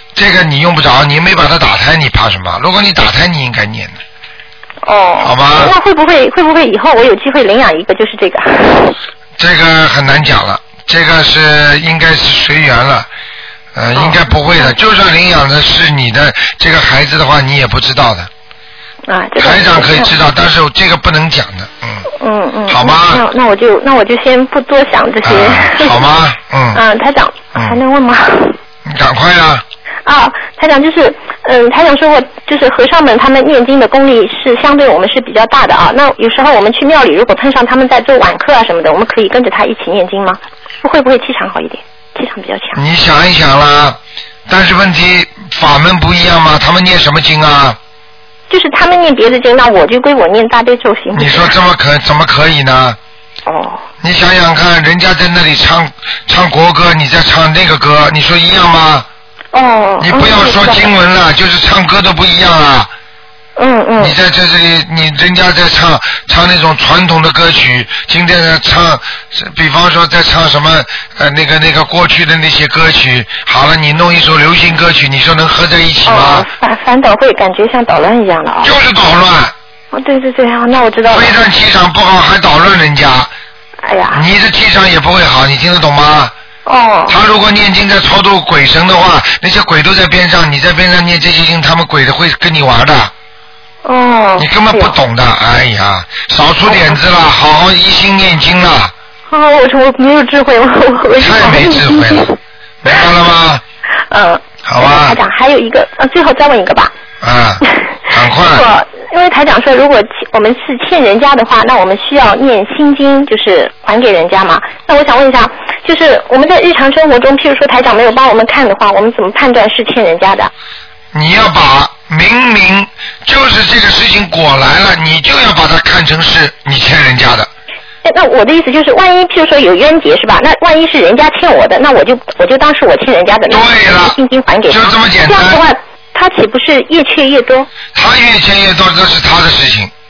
这个你用不着，你没把他打胎，你怕什么？如果你打胎，你应该念的。哦，好吧那会不会会不会以后我有机会领养一个就是这个？这个很难讲了，这个是应该是随缘了，呃，应该不会的。就算领养的是你的这个孩子的话，你也不知道的。啊，这个台长可以知道，但是这个不能讲的，嗯，嗯嗯，好吗那那我就那我就先不多想这些，啊， 好？吗？嗯，嗯，台长嗯还能问吗？ 你赶快啊，啊，台长就是，嗯，台长说过，就是和尚们他们念经的功力是相对我们是比较大的啊。那有时候我们去庙里，如果碰上他们在做晚课啊什么的，我们可以跟着他一起念经吗？会不会气场好一点？气场比较强。你想一想啦。但是问题法门不一样吗？他们念什么经啊？就是他们念别的经，那我就归我念大悲咒行不行。你说这么可怎么可以呢？哦，你想想看，人家在那里唱唱国歌，你在唱那个歌，你说一样吗？哦。你不要嗯说经。文 了，就是唱歌都不一样啊！嗯嗯你。在这这里，你人家在唱唱那种传统的歌曲，今天呢唱，比方说在唱什么呃那个那个过去的那些歌曲，好了，你弄一首流行歌曲，你说能合在一起吗哦，？反反倒会感觉像捣乱一样了啊、就是捣乱，哦，对对对，哦，那我知道了非。但气场不好还捣乱人家，哎呀，你的气场也不会好，你听得懂吗？哦，他如果念经在超度鬼神的话，那些鬼都在边上，你在边上念这些经，他们鬼的会跟你玩的。哦，你根本不哎呦。懂的，哎呀，少出点子啦，好好一心念经啦，哦，我我没有智慧，我我我太没智慧了，明白了吗？ 嗯，好啊吧台长，还有一个，呃，最后再问一个吧。啊， 赶 如快，果因为台长说，如果欠我们是欠人家的话，那我们需要念心经，就是还给人家嘛。那我想问一下，就是我们在日常生活中，譬如说台长没有帮我们看的话，我们怎么判断是欠人家的？你要把明明就是这个事情果来了，你就要把它看成是你欠人家的，哎那我的意思就是，万一譬如说有冤结是吧？那万一是人家欠我的，那我就我就当是我欠人家的，那对了我心经还给他。就这么简单这样的话，他岂不是越缺越多？他越欠越多，那是他的事情，